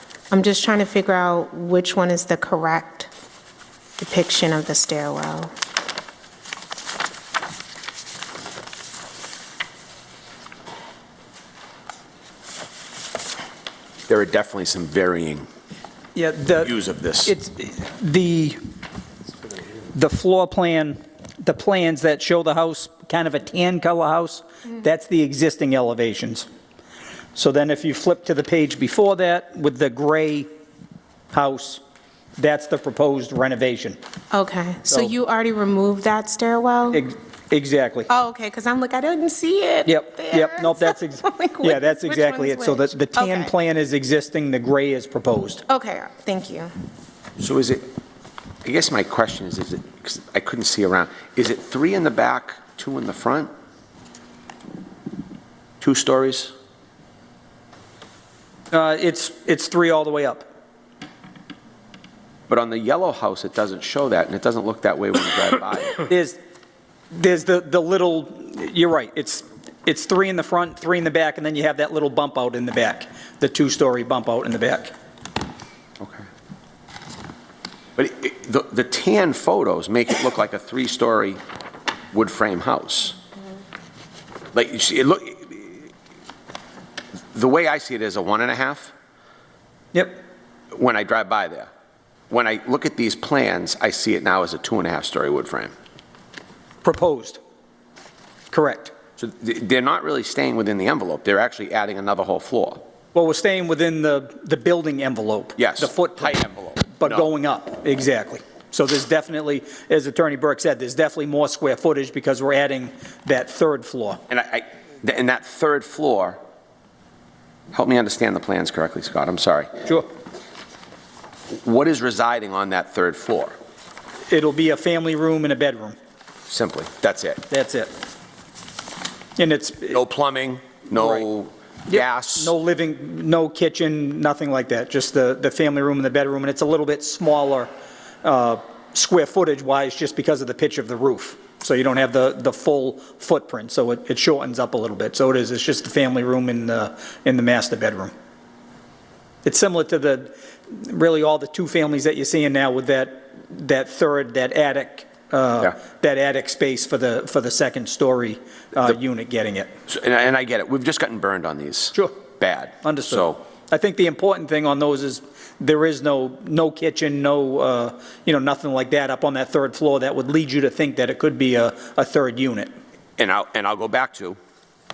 I'm just trying to figure out which one is the correct depiction of the stairwell. There are definitely some varying Yeah, the, views of this. it's, the, the floor plan, the plans that show the house, kind of a tan color house, Mm-hmm. that's the existing elevations. So then if you flip to the page before that with the gray house, that's the proposed renovation. Okay, so So- you already removed that stairwell? Ex- Exactly. Oh, okay, because I'm like, I didn't see it. Yep, yep, there. nope, that's, ex- I'm like, yeah, which- that's which exactly one's it. So the, which? the tan Okay. plan is existing, the gray is proposed. Okay, thank you. So is it, I guess my question is, is it, 'cause I couldn't see around, is it three in the back, two in the front? Two stories? Uh, It's, it's three all the way up. But on the yellow house, it doesn't show that, and it doesn't look that way when you drive by. There's, there's the, the little, you're right, it's, it's three in the front, three in the back, and then you have that little bump out in the back, the two-story bump out in the back. Okay. But it- it- the the tan photos make it look like a three-story wood frame house. Like, you see, it look, the way I see it is a one and a half. Yep, when I drive by there. When I look at these plans, I see it now as a two and a half story wood frame. proposed. Correct. So th- they're not really staying within the envelope, they're actually adding another whole floor. Well, we're staying within the, the building envelope. Yes. The footprint. Height envelope. But No. going up, exactly. So there's definitely, as Attorney Burke said, there's definitely more square footage because we're adding that third floor. And I, I- th- and that third floor, help me understand the plans correctly, Scott, I'm sorry. Sure. What is residing on that third floor? It'll be a family room and a bedroom. Simply, that's it. That's it. And it's, No plumbing, no Yep. gas? No living, no kitchen, nothing like that, just the, the family room and the bedroom, and it's a little bit smaller uh, square footage-wise, just because of the pitch of the roof. So you don't have the, the full footprint, so it it shortens up a little bit. So it is, it's just the family room and the, and the master bedroom. It's similar to the, really all the two families that you're seeing now with that, that third, that attic, Yeah. uh, that attic space for the, for the second-story uh, unit getting it. So- And I, and I get it, we've just gotten burned on these. Sure. Bad. Understood. So, I think the important thing on those is there is no, no kitchen, no, uh, you know, nothing like that up on that third floor that would lead you to think that it could be a, a third unit. And I'll, and I'll go back to,